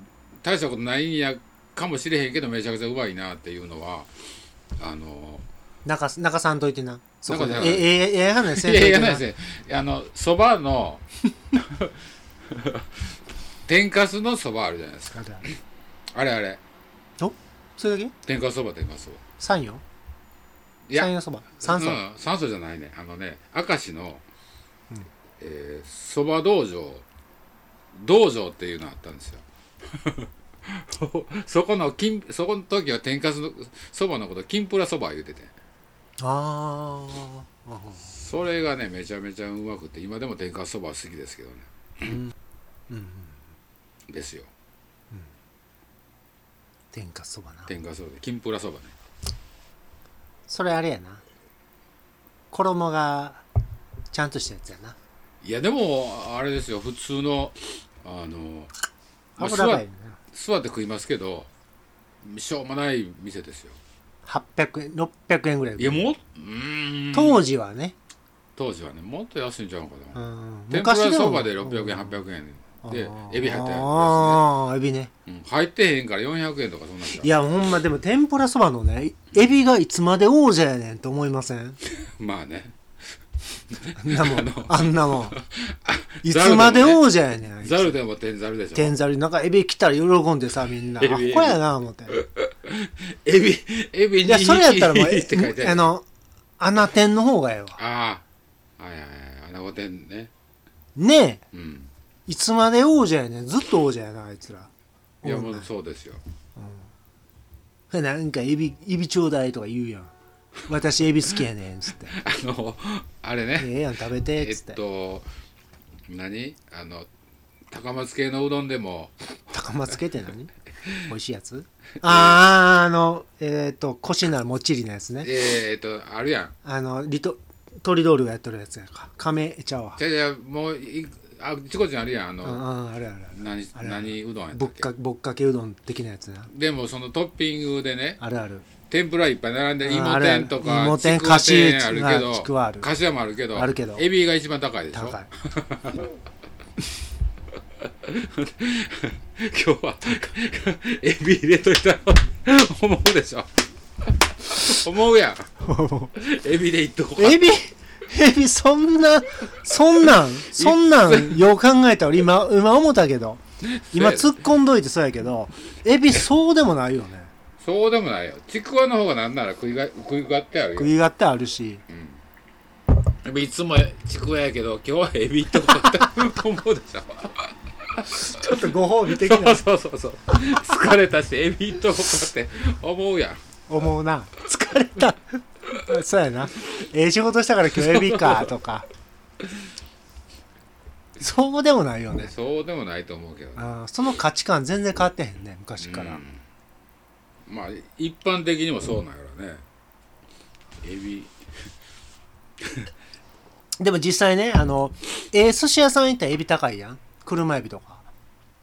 大したことないんやかもしれへんけどめちゃくちゃうまいなっていうのはあの泣かす泣かさんといてなそこで泣えかさんええええ話せんいといやいてやなないですねあのそば の天かすのそばあるじゃないですかあれあれあれあれそれだけ天かすそば天かすそば三よいや三よそば三層、うん、酸素じゃないねあのね明石のえーそば、道場道場っていうのあったんですよ そこの金そこの時は天かすのそばのこと金ぷらそば言うててああそれがねめちゃめちゃうまくて今でも天かすそばは好きですけどねうんですよ天下そばな天かすそばで金ぷらそばねそれあれやな衣がちゃんとしたやつやないやでもあれですよ普通のあのまあ油がいいな座って食いますけどしょうもない店ですよ800円600円ぐらいいやもううーん当時はね当時はねもっと安いんちゃうかうな、ん天ぷらそばでも600円800円であーエビ入ってあああエビねるんですね、うん、入ってへんから400円とかそんなんちゃういやほんまでも天ぷらそばのねエビがいつまで王者やねんと思いませんまあねあんなもあのんあん なもんいザルつでもまねで王者やねんあいつざるでも天ざるでしょ天ざりなんかエビ来たら喜んでさみんなあエビこエビやな思ってエビエビにいやそれやったらも うって書いてえああるの穴天の方がええわああはいはいはい穴子天ねねうえんいつまで王者やねんずっと王者やなあいつらいやほんもまうそうですよなんかエビエビちょうだいとか言うやん私エビ好きやねんっつってあのあれねええやん食べてっえつっ、ってと何あの高松系のうどんでも高松家って何美味しいやつあーあのえっ、とコシのあるもっちりなやつねえー、っとあるやんあのリトトリドールがやってるやつやんか亀ちゃうわじゃあじゃあもういあちこちにあるやんあうんうのんあるあるある何れ何うどんやったぶっっけかぶっかけうどん的なやつなでもそのトッピングでねあるある天ぷらいっぱい並んでうん芋あれ天とか芋天ちくわ天かしあるあちけくわあどるかしわもあるけどあるけどエビが一番高いでしょ高い今日は エビ入れといたら思うでしょ 思うやんエビでいっとこうかエビエビそんなそんなんそんなんよう考えたら今今思ったけど今突っ込んどいてそうやけどエビそうでもないよねそうでもないよちくわの方がなんなら食いが食いがってあるよ食いがってあるしでもいつもちくわやけど今日はエビいっとこうかって思うでしょちょっとご褒美的そうそうそうそう疲れたしエビいっとこうかって思うやん思うな疲れたそうやなええ仕事したから今日エビかとかそうでもないよねそうでもないと思うけどねあーその価値観全然変わってへんね昔かうら、んまあ一般的にもそうなんやろね、エビでも実際ねあのええ寿司屋さん行ったらエビ高いやん車エビとか